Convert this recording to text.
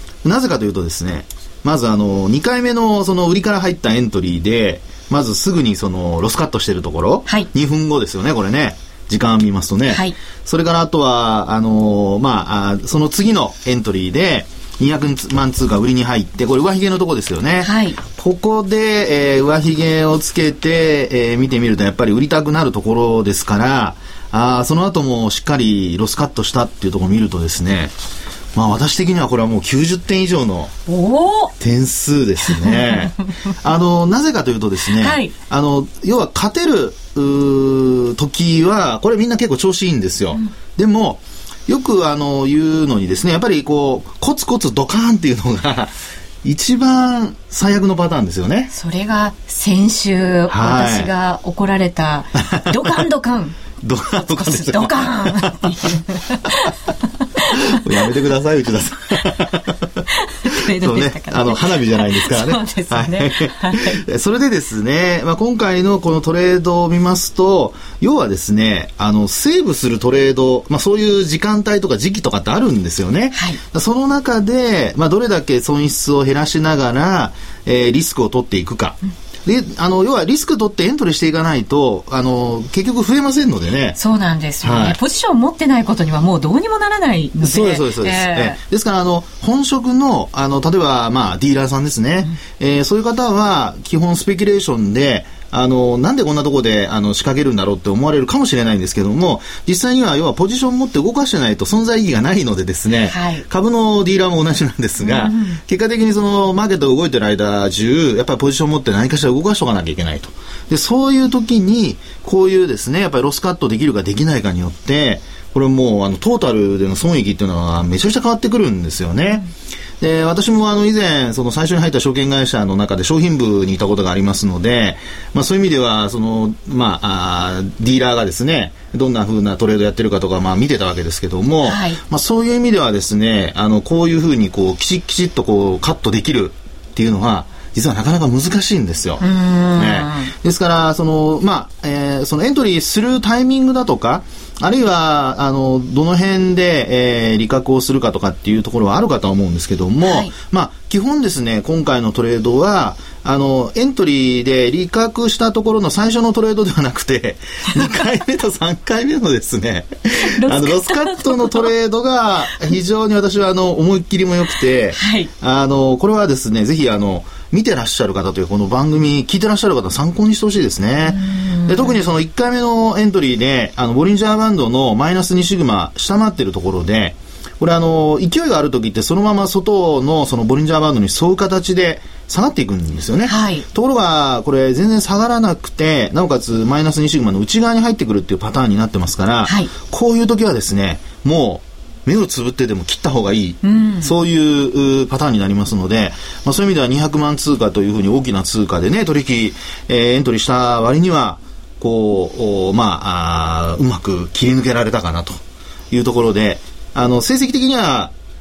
なぜかというとですね、まずあの、2回目のその売りから入ったエントリーで、まずすぐにそのロスカットしてるところ、はい、2分後ですよね、これね。時間を見ますとね。はい。それからあとは、あのー、まあ、その次のエントリーで、200万通貨売りに入って、これ上髭のとこですよね。はい。ここで、えー、上髭をつけて、えー、見てみるとやっぱり売りたくなるところですから、あその後もしっかりロスカットしたっていうところを見るとですね、まあ私的にはこれはもう90点以上の点数ですね。あの、なぜかというとですね、はい、あの、要は勝てる時は、これみんな結構調子いいんですよ。うん、でも、よくあの言うのにですね、やっぱりこう、コツコツドカーンっていうのが 一番最悪のパターンですよね。それが先週、私が怒られた、ドカンドカン。ドカンドカンですドカンやめてください、内田さん。そうね、あの、花火じゃないですからね。そうですね。はい、それでですね、まあ、今回のこのトレードを見ますと、要はですね、あの、セーブするトレード、まあ、そういう時間帯とか時期とかってあるんですよね。はい、その中で、まあ、どれだけ損失を減らしながら、えー、リスクを取っていくか。うんで、あの、要はリスク取ってエントリーしていかないと、あの、結局増えませんのでね。そうなんですよね。はい、ポジション持ってないことにはもうどうにもならないので。そうです、そうです、そうです。えー、ですから、あの、本職の、あの、例えば、まあ、ディーラーさんですね。うん、えー、そういう方は、基本スペキュレーションで、あの、なんでこんなところで、あの、仕掛けるんだろうって思われるかもしれないんですけども、実際には、要はポジション持って動かしてないと存在意義がないのでですね、はい、株のディーラーも同じなんですが、うん、結果的にその、マーケットが動いてる間中、やっぱりポジション持って何かしら動かしておかなきゃいけないと。で、そういう時に、こういうですね、やっぱりロスカットできるかできないかによって、これもう、あの、トータルでの損益っていうのはめちゃくちゃ変わってくるんですよね。うんで、私もあの以前、その最初に入った証券会社の中で商品部にいたことがありますので、まあそういう意味では、その、まあ、あディーラーがですね、どんな風なトレードやってるかとか、まあ見てたわけですけども、はい、まあそういう意味ではですね、あの、こういうふうにこう、きちっきちっとこう、カットできるっていうのは、実はなかなか難しいんですよ。ね、ですから、その、まあ、えー、そのエントリーするタイミングだとか、あるいは、あの、どの辺で、えー、利確をするかとかっていうところはあるかとは思うんですけども、はい、まあ、基本ですね、今回のトレードは、あの、エントリーで利確したところの最初のトレードではなくて、2回目と3回目のですね、あの、ロスカットのトレードが非常に私は、あの、思いっきりも良くて、はい、あの、これはですね、ぜひ、あの、見てらっしゃる方というこの番組聞いてらっしゃる方参考にしてほしいですね。で特にその1回目のエントリーであのボリンジャーバンドのマイナス2シグマ下回ってるところでこれあの勢いがある時ってそのまま外のそのボリンジャーバンドに沿う形で下がっていくんですよね。はい、ところが、これ全然下がらなくて、なおかつマイナス2シグマの内側に入ってくるっていうパターンになってますから、はい、こういう時はですね、もう目をつぶってでも切った方がいい、うん、そういうパターンになりますので、まあ、そういう意味では200万通貨というふうに大きな通貨でね、取引、えー、エントリーした割には、こう、まああ、うまく切り抜けられたかなというところで、あの、成績的には